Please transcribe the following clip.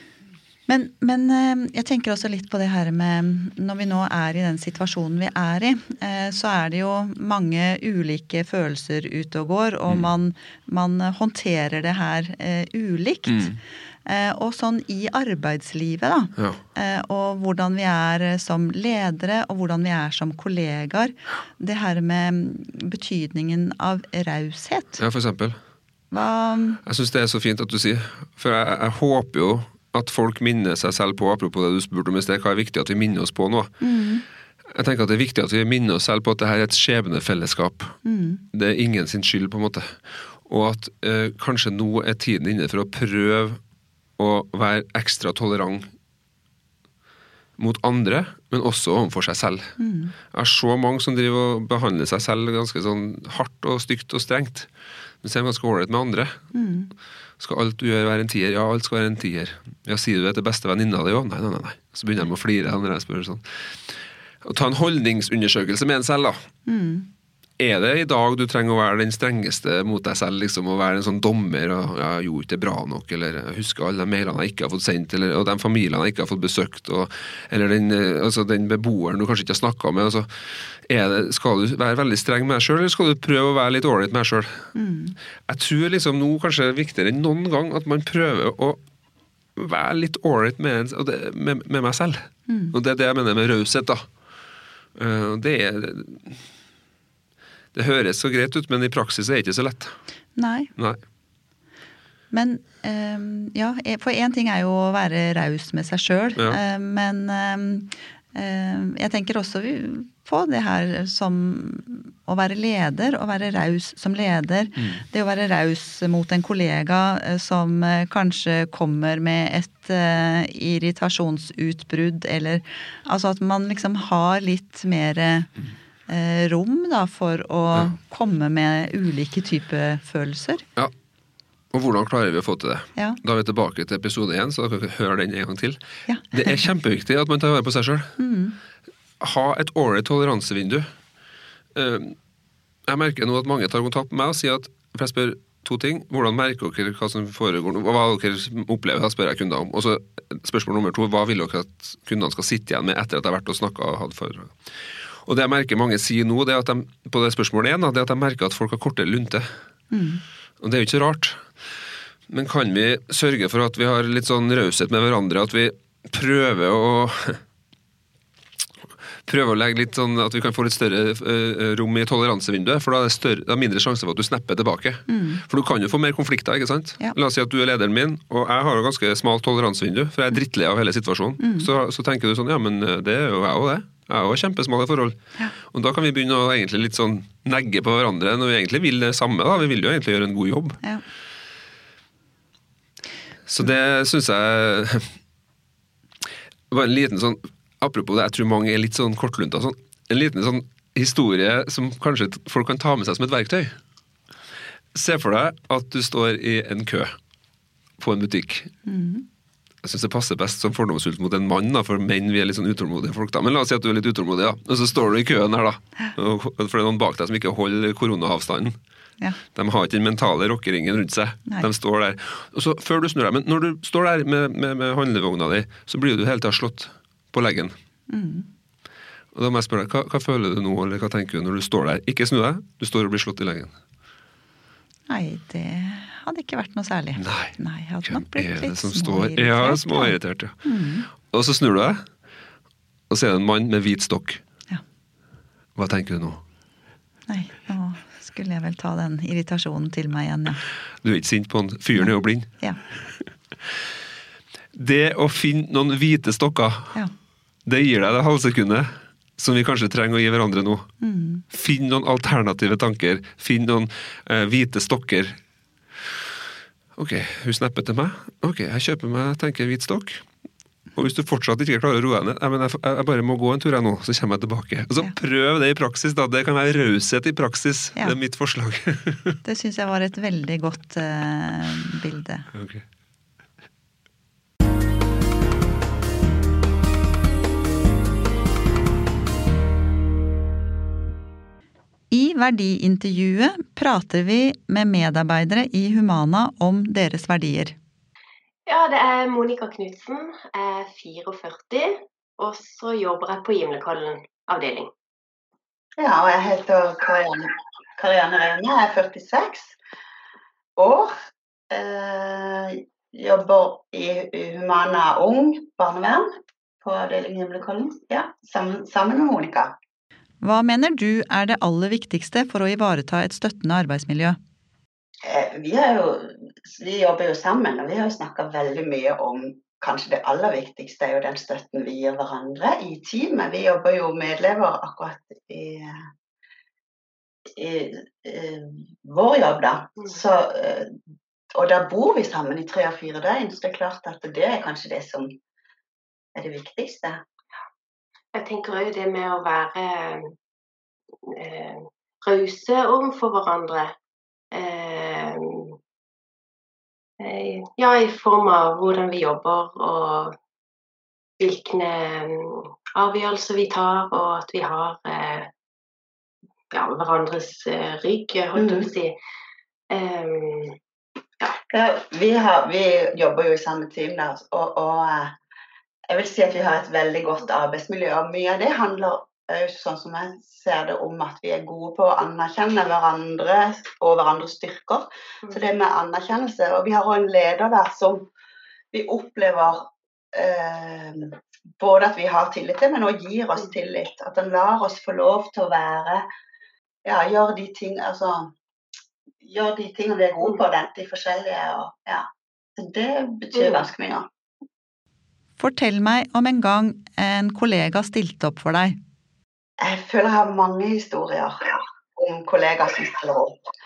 Men, men eh, jeg tenker også litt på det her med Når vi nå er i den situasjonen vi er i, eh, så er det jo mange ulike følelser ute og går, og man, man håndterer det her eh, ulikt. Eh, Og sånn i arbeidslivet, da. Ja. eh, Og hvordan vi er eh, som ledere, og hvordan vi er som kollegaer. Det her med betydningen av raushet. ja, for eksempel. Hva Jeg syns det er så fint at du sier, for jeg, jeg håper jo at folk minner seg selv på, apropos det du spurte om i sted, hva er viktig at vi minner oss på nå. Jeg tenker at det er viktig at vi minner oss selv på at det her er et skjebnefellesskap. Det er ingen sin skyld, på en måte. Og at eh, kanskje nå er tiden inne for å prøve å være ekstra tolerant mot andre, men også overfor seg selv. Jeg har så mange som driver og behandler seg selv ganske sånn hardt og stygt og strengt, men så er de ganske ålreite med andre. Skal alt du gjør være en tier? Ja, alt skal være en tier. Ja, Sier du det til beste venninna di òg? Nei, nei, nei. Så begynner de å flire når jeg spør sånn. Å ta en holdningsundersøkelse med en selv, da. Er det i dag du trenger å være den strengeste mot deg selv, liksom, Å være en sånn dommer og ja, 'jeg gjorde ikke det bra nok', eller 'jeg husker alle de mailene jeg ikke har fått sendt', eller, og de familiene jeg ikke har fått besøkt, og, eller den, eh, altså, den beboeren du kanskje ikke har snakka med. Altså, er det, skal du være veldig streng med deg sjøl, eller skal du prøve å være litt ålreit med deg sjøl? Jeg tror liksom nå kanskje det er viktigere enn noen gang at man prøver å være litt ålreit med, med, med meg selv. Og det er det jeg mener med raushet, da. Eh, det er Det høres så greit ut, men i praksis er det ikke så lett. Nei. Nei. Men um, ja, for én ting er jo å være raus med seg sjøl, Ja. eh, men um, eh, jeg tenker også vi- på det her som å være leder, å være raus som leder. Det å være raus mot en kollega eh, som eh, kanskje kommer med et uh, irritasjonsutbrudd, eller altså at man liksom har litt mer eh, rom da for å Ja. komme med ulike typer følelser. Ja. Og hvordan klarer vi å få til det? Ja. Da er vi tilbake til episode én, så dere kan høre den en gang til. Ja. Det er kjempeviktig at man tar vare på seg sjøl. Ha et ålreit toleransevindu. Eh, Jeg merker nå at mange tar kontakt med meg og sier at For jeg spør to ting. Hvordan merker dere hva som foregår nå? Hva dere opplever? Da spør jeg kunder om. Og så spørsmål nummer to. Hva vil dere at kundene skal sitte igjen med etter at jeg har vært og snakka og hatt foredrag? Og det jeg merker mange sier nå, det er at de, på det spørsmålet én, det er at de merker at folk har kortere lunte. Og det er jo ikke så rart. Men kan vi sørge for at vi har litt sånn raushet med hverandre, at vi prøver å Prøve å legge litt sånn at vi kan få litt større eh, rom i toleransevinduet, for da er det, større, det er mindre sjanse for at du snapper tilbake. For du kan jo få mer konflikter, ikke sant? Ja. La oss si at du er lederen min, og jeg har jo ganske smalt toleransevindu, for jeg er drittlei av hele situasjonen. Så, så tenker du sånn, ja, men eh, det er jo jeg òg, det. Jeg jo kjempesmale forhold. Ja. Og da kan vi begynne å egentlig litt sånn negge på hverandre når vi egentlig vil det samme. da. Vi vil jo egentlig gjøre en god jobb. Ja. Så det syns jeg var en liten sånn Apropos det, jeg tror mange er litt sånn kortlunta. Sånn, en liten sånn historie som kanskje folk kan ta med seg som et verktøy. Se for deg at du står i en kø på en butikk. Jeg syns det passer best som fordomsfullt mot en mann, da, for menn vi er litt sånn utålmodige folk. da. Men la oss si at du er litt utålmodig, da. og så står du i køen her, da. Og, for det er noen bak deg som ikke holder koronaavstanden. Ja. De har ikke den mentale rockeringen rundt seg. Nei. De står der. Og så Før du snur deg, men når du står der med, med, med handlevogna di, så blir du hele tida slått på leggen. Og Da må jeg spørre deg, hva, hva føler du nå, eller hva tenker du når du står der? Ikke snu deg, du står og blir slått i leggen. Nei, det hadde ikke vært noe særlig. Nei. jeg hadde nok blitt det litt som står småirritert. Ja, småirritert, ja. Og så snur du deg, og så er det en mann med hvit stokk. Ja. Hva tenker du nå? Nei, nå skulle jeg vel ta den irritasjonen til meg igjen, ja. Du er ikke sint på han fyren er jo blind. Ja. Det å finne noen hvite stokker ja. Det gir deg det halvsekundet som vi kanskje trenger å gi hverandre nå. Mm. Finn noen alternative tanker. Finn noen uh, hvite stokker. Ok, hun snapper til meg. Ok, jeg kjøper meg tenker hvit stokk. Og hvis du fortsatt ikke klarer å roe deg ned, «Nei, men jeg, jeg bare må gå en tur jeg nå, så kommer jeg tilbake. Og så Ja. Prøv det i praksis, da. Det kan være raushet i praksis. Ja. Det er mitt forslag. Det syns jeg var et veldig godt uh, bilde. Ok. Verdiintervjuet prater vi med medarbeidere i Humana om deres verdier. Ja, det er Monica Knutsen. Jeg er 44, og så jobber jeg på Gimlekollen avdeling. Ja, og jeg heter Karianne, Karianne Reine, jeg er 46 år. Eh, jobber i Humana Ung barnevern på avdeling Gimlekollen. Ja, sammen, sammen med Monica. Hva mener du er det aller viktigste for å ivareta et støttende arbeidsmiljø? Eh, vi, jo, vi jobber jo sammen, og vi har jo snakka veldig mye om kanskje det aller viktigste er jo den støtten vi gir hverandre i teamet. Vi jobber jo medlever akkurat i, i, i vår jobb, da. Så, eh, og da bor vi sammen i tre av fire døgn, så det er klart at det er kanskje det som er det viktigste. Jeg tenker òg det med å være eh, rause overfor hverandre. Eh, eh, ja, i form av hvordan vi jobber og hvilke mm, avgjørelser vi tar, og at vi har eh, ja, hverandres eh, rygg, holdt jeg på å si. Um, ja. ja vi, har, vi, jobber jo i samme team der, og, og eh, jeg vil si at vi har et veldig godt arbeidsmiljø. og Mye av det handler sånn som jeg ser det om at vi er gode på å anerkjenne hverandre og hverandres styrker. Mm. Så det med anerkjennelse Og vi har òg en leder der som vi opplever eh, både at vi har tillit til, men òg gir oss mm. tillit. At han lar oss få lov til å være Ja, gjøre de ting Altså gjøre de tingene vi er gode på, den, de forskjellige. Og, ja. Det betyr mm. ganske mye. Fortell meg om en gang en kollega stilte opp for deg. Jeg føler jeg har mange historier om kollegaer som stiller opp.